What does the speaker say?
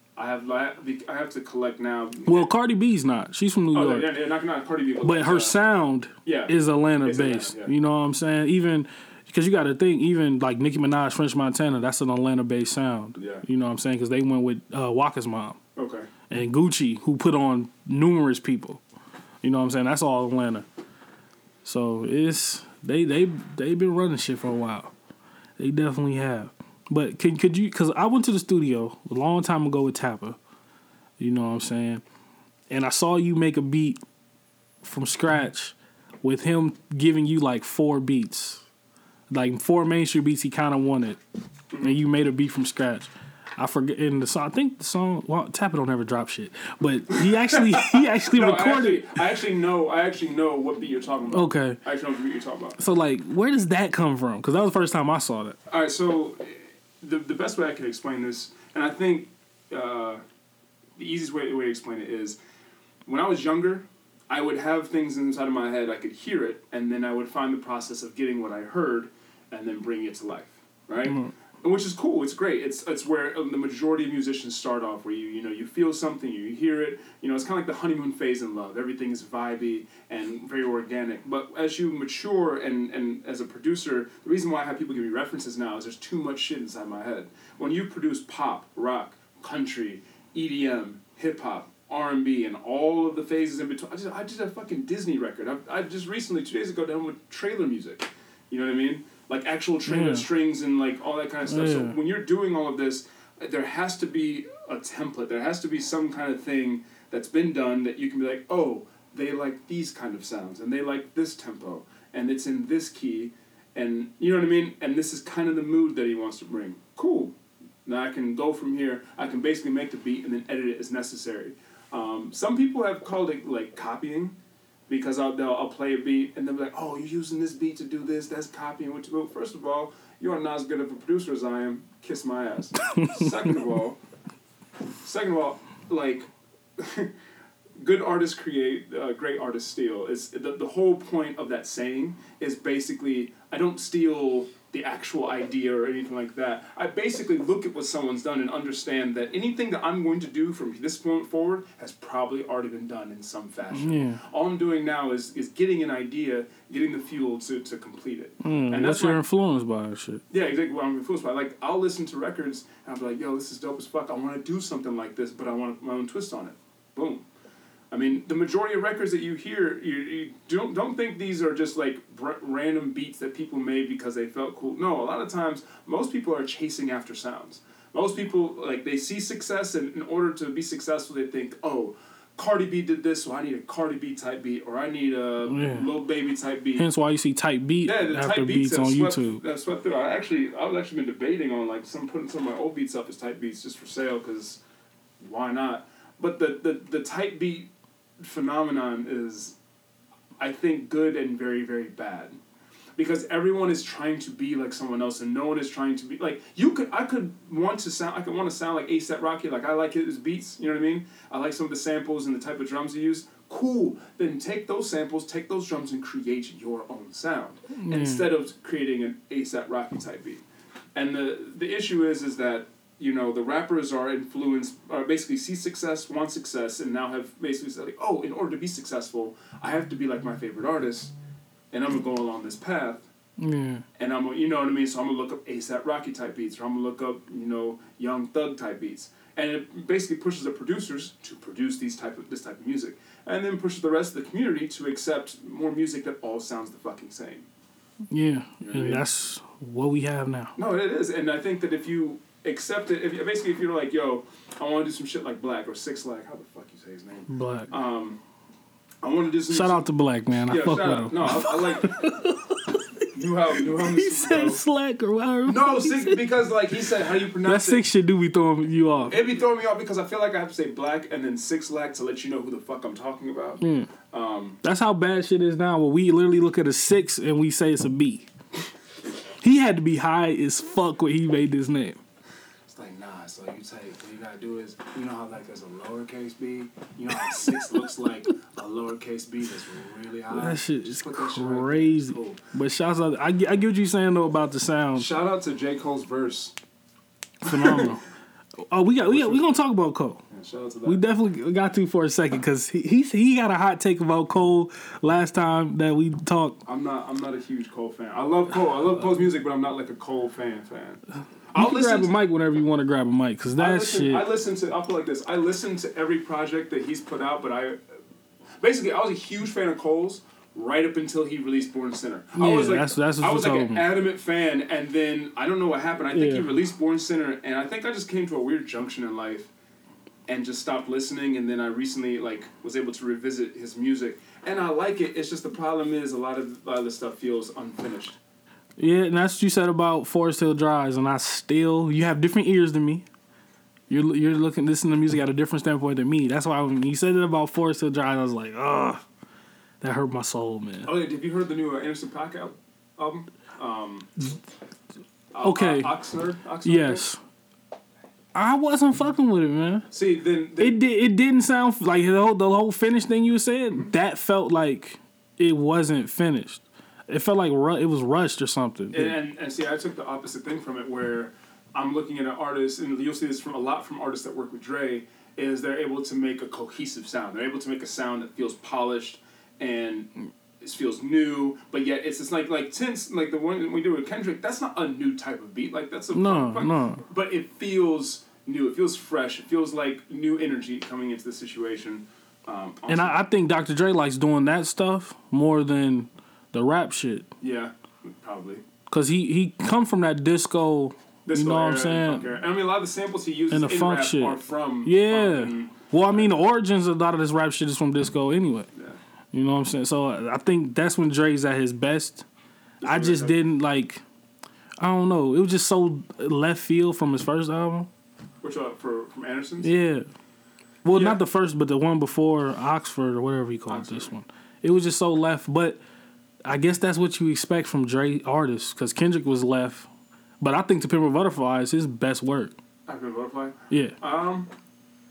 I have like I have to collect now. Well, Cardi B's not. She's from New oh, York. they're, they're not not Cardi B, but, But her uh, sound yeah is Atlanta based. Atlanta, yeah. You know what I'm saying? Even because you got to think, even like Nicki Minaj, French Montana, that's an Atlanta based sound. Yeah. You know what I'm saying? Because they went with uh, Waka's mom okay. and Gucci, who put on numerous people. You know what I'm saying? That's all Atlanta. So it's they they they've been running shit for a while. They definitely have. But can could you? Because I went to the studio a long time ago with Tappa. You know what I'm saying? And I saw you make a beat from scratch with him giving you like four beats, like four mainstream beats he kind of wanted, and you made a beat from scratch. I forget in the song. I think the song. Well, Tappa don't ever drop shit, but he actually he actually No, I recorded. actually, I actually know. I actually know what beat you're talking about. Okay, I actually know what beat you're talking about. so like, where does that come from? Because that was the first time I saw that. All right, so the the best way I can explain this, and I think uh, the easiest way, way to explain it is, when I was younger, I would have things inside of my head. I could hear it, and then I would find the process of getting what I heard, and then bring it to life, right? And Which is cool. It's great. It's it's where um, the majority of musicians start off, where you you know you feel something, you hear it. You know, it's kind of like the honeymoon phase in love. Everything is vibey and very organic. But as you mature and and as a producer, the reason why I have people give me references now is there's too much shit inside my head. When you produce pop, rock, country, EDM, hip hop, R and B, and all of the phases in between. I just I did a fucking Disney record. I, I just recently two days ago done with trailer music. You know what I mean? Like actual train Yeah. strings and like all that kind of stuff. So when you're doing all of this, there has to be a template. There has to be some kind of thing that's been done that you can be like, oh, they like these kind of sounds and they like this tempo and it's in this key and you know what I mean? And this is kind of the mood that he wants to bring. Cool. Now I can go from here. I can basically make the beat and then edit it as necessary. Um, some people have called it like copying because I'll, they'll, I'll play a beat and they'll be like, oh, you're using this beat to do this. That's copying what you do. First of all, you are not as good of a producer as I am. Kiss my ass. second of all, second of all, like, good artists create, uh, great artists steal. It's the, the whole point of that saying is basically I don't steal the actual idea or anything like that. I basically look at what someone's done and understand that anything that I'm going to do from this point forward has probably already been done in some fashion. Yeah. All I'm doing now is is getting an idea, getting the fuel to, to complete it. Mm, and that's your why, influence by shit? yeah, exactly what I'm influenced by. Like I'll listen to records and I'll be like, yo, this is dope as fuck. I want to do something like this, but I want my own twist on it. Boom. I mean, the majority of records that you hear, you, you don't don't think these are just like r- random beats that people made because they felt cool. No, a lot of times, most people are chasing after sounds. Most people like they see success, and in order to be successful, they think, oh. Cardi B did this, so I need a Cardi B type beat, or I need a Yeah. little baby type beat. Hence why you see type beat Yeah, the after type beats beats on swept, YouTube. That swept through. I actually, I was actually been debating on like some putting some of my old beats up as type beats just for sale because why not? But the the the type beat phenomenon is, I think, good and very very bad. Because everyone is trying to be like someone else, and no one is trying to be like you could. I could want to sound. I could want to sound like ASAP Rocky. Like I like his beats. You know what I mean? I like some of the samples and the type of drums he used. Cool. Then take those samples, take those drums, and create your own sound hmm. instead of creating an ASAP Rocky type beat. And the the issue is is that you know the rappers are influenced, are basically see success, want success, and now have basically said like, oh, in order to be successful, I have to be like my favorite artist, and I'm gonna go along this path. Yeah. And I'm, going you know what I mean. So I'm gonna look up ASAP Rocky type beats, or I'm gonna look up, you know, Young Thug type beats, and it basically pushes the producers to produce these type of this type of music, and then pushes the rest of the community to accept more music that all sounds the fucking same. Yeah. You know I And mean? that's what we have now. No, it is, and I think that if you accept it, if basically if you're like, yo, I want to do some shit like Black or Six Lag, how the fuck you say his name? Black. Um, I want to do some. Shout out to Black, man. I yeah, fuck shout with him. No, I, I like. knew how knew how he said Bro- slack or whatever. No, six because like he said how you That pronounce it. six shit do be throwing you off. It'd be throwing me off because I feel like I have to say black and then six lag to let you know who the fuck I'm talking about. Yeah. Um, That's how bad shit is now. Where we literally look at a six and we say it's a B. He had to be high as fuck when he made this name. It's like nah. So you take what you gotta do is you know how like there's a lowercase b. You know how six looks like a lowercase b that's really high. That shit Just is put that shit right crazy. But shouts out, I, get- I get what you're saying though about the sound. Shout out to J Cole's verse. Phenomenal. oh, we got we got we gonna talk about Cole. Shout out to that. We definitely got to for a second because he, he he got a hot take about Cole last time that we talked. I'm not. I'm not a huge Cole fan. I love Cole. I love Cole's music, but I'm not like a Cole fan fan. You I'll grab a mic whenever you want to grab a mic because I that listen, shit. I listen to. I'll put like this. I listen to every project that he's put out, but I basically I was a huge fan of Cole's right up until he released Born Sinner. I Yeah, was like, that's- that's what I was like an adamant fan, and then I don't know what happened. I think he released Born Sinner, and I think I just came to a weird junction in life. and just stopped listening. And then I recently like was able to revisit his music, and I like it. It's just the problem is a lot of a lot of the stuff feels unfinished. Yeah, and that's what you said about Forest Hills Drive, and I still you have different ears than me. You're you're looking listening to music at a different standpoint than me. That's why when you said it about Forest Hills Drive, I was like, ugh, that hurt my soul, man. Oh, yeah, have you heard the new uh, Anderson Paak al- album? Um, Okay. O- Oxnard. Oxnard Yes, I wasn't fucking with it, man. See, then, then It did. It didn't sound like the whole the whole finished thing you said. That felt like it wasn't finished. It felt like ru- it was rushed or something. and, and and see, I took the opposite thing from it, where I'm looking at an artist, and you'll see this from a lot from artists that work with Dre, is they're able to make a cohesive sound. They're able to make a sound that feels polished and it feels new, but yet it's just like like since like the one we do with Kendrick, that's not a new type of beat. Like that's a No, no. but it feels new. It feels fresh. It feels like new energy coming into the situation. Um, And I, I think Dr. Dre likes doing that stuff more than the rap shit. yeah, probably. Cause he he come from that disco. Disco you know what I'm saying? And I mean, a lot of the samples he uses And the in funk shit. are from Yeah. Well, I mean, the origins of a lot of this rap shit is from disco anyway. yeah. You know what I'm saying? So I think that's when Dre's at his best. I just didn't like. I don't know. It was just so left field from his first album. Which one for from Anderson's? Yeah. Well, Yeah. not the first, but the one before Oxford or whatever he called Oxford. this one. It was just so left. But I guess that's what you expect from Dre artists because Kendrick was left. But I think To Pimp a Butterfly is his best work. I've been butterfly. Yeah. Um,